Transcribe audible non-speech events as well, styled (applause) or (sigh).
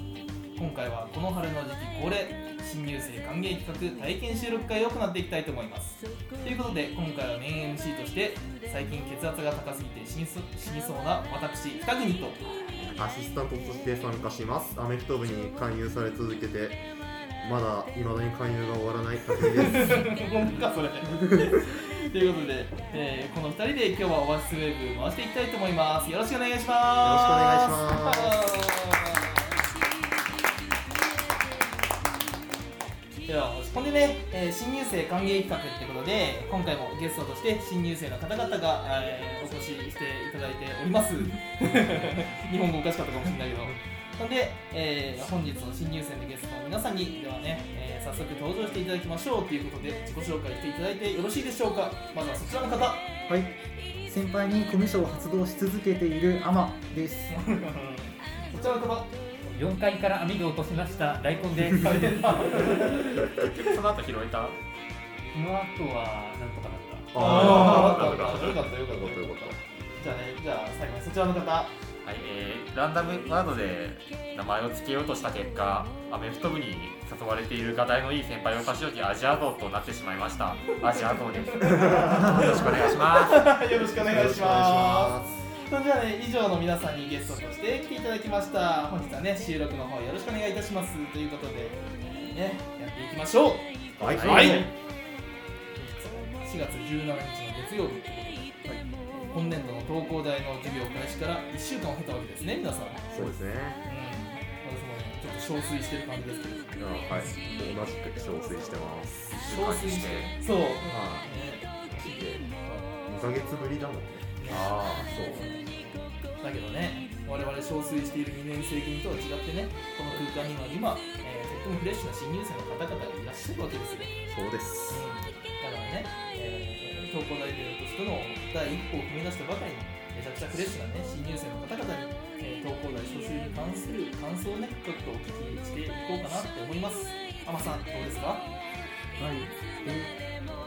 今回はこの春の時期恒例新入生歓迎企画体験収録会を行っていきたいと思いますということで今回はメイン MC として最近血圧が高すぎて死にそ死にそうな私北国とアシスタントとして参加します。アメフト部に勧誘され続けて、まだ未だに勧誘が終わらない作品です。本当かそ (laughs) れということで、えーこの2人で今日はオアシスウェブ回していきたいと思いますよろしくお願いしますよろしくお願いしではほんでね、えー新入生歓迎企画ってことで今回もゲストとして新入生の方々が、えーお越ししていただいており (laughs) ます日本語おかしかったかもしれないけどほんで、えー本日の新入生のゲストの皆さんにではね、えー早速登場していただきましょうということで自己紹介していただいてよろしいでしょうかまずはそちらの方はい、先輩にコミュ障を発動し続けているアマです。そちらの方4階から網戸落としました大根ですその後拾えたその後はなんとかなっあーーよかったよかったよかったよかったよかったじゃあねじゃあ最後にそちらの方 (laughs) はいえー、ランダムワードで名前を付けようとした結果アメフト部に誘われている画題のいい先輩を差し置きアジア像となってしまいましたアジア像ですよろしくお願いしますよろしくお願いします。それではね、以上の皆さんにゲストとして来ていただきました。本日はね、収録の方よろしくお願いいたします。ということで、ね、やっていきましょう。はい、はい。4月17日の月曜日ということで、今年度の東工大の授業開始から1週間を経たわけですね、皆さん。うん、そうですね。私もね、ちょっと憔悴してる感じですけど。あはい、同じく憔悴してます。憔悴して。そう。ねはあ、2ヶ月ぶりだもんね。あだけどね、我々憔悴している2年生組とは違ってね、この空間には今、えーとってもフレッシュな新入生の方々がいらっしゃるわけですよ。そうです。だからね、えー東工大生としての第一歩を踏み出したばかりの、めちゃくちゃフレッシュなね、新入生の方々に、えー東工大招集に関する感想をね、ちょっとお聞きしていこうかなって思います。アマさん、どうですかはい、え、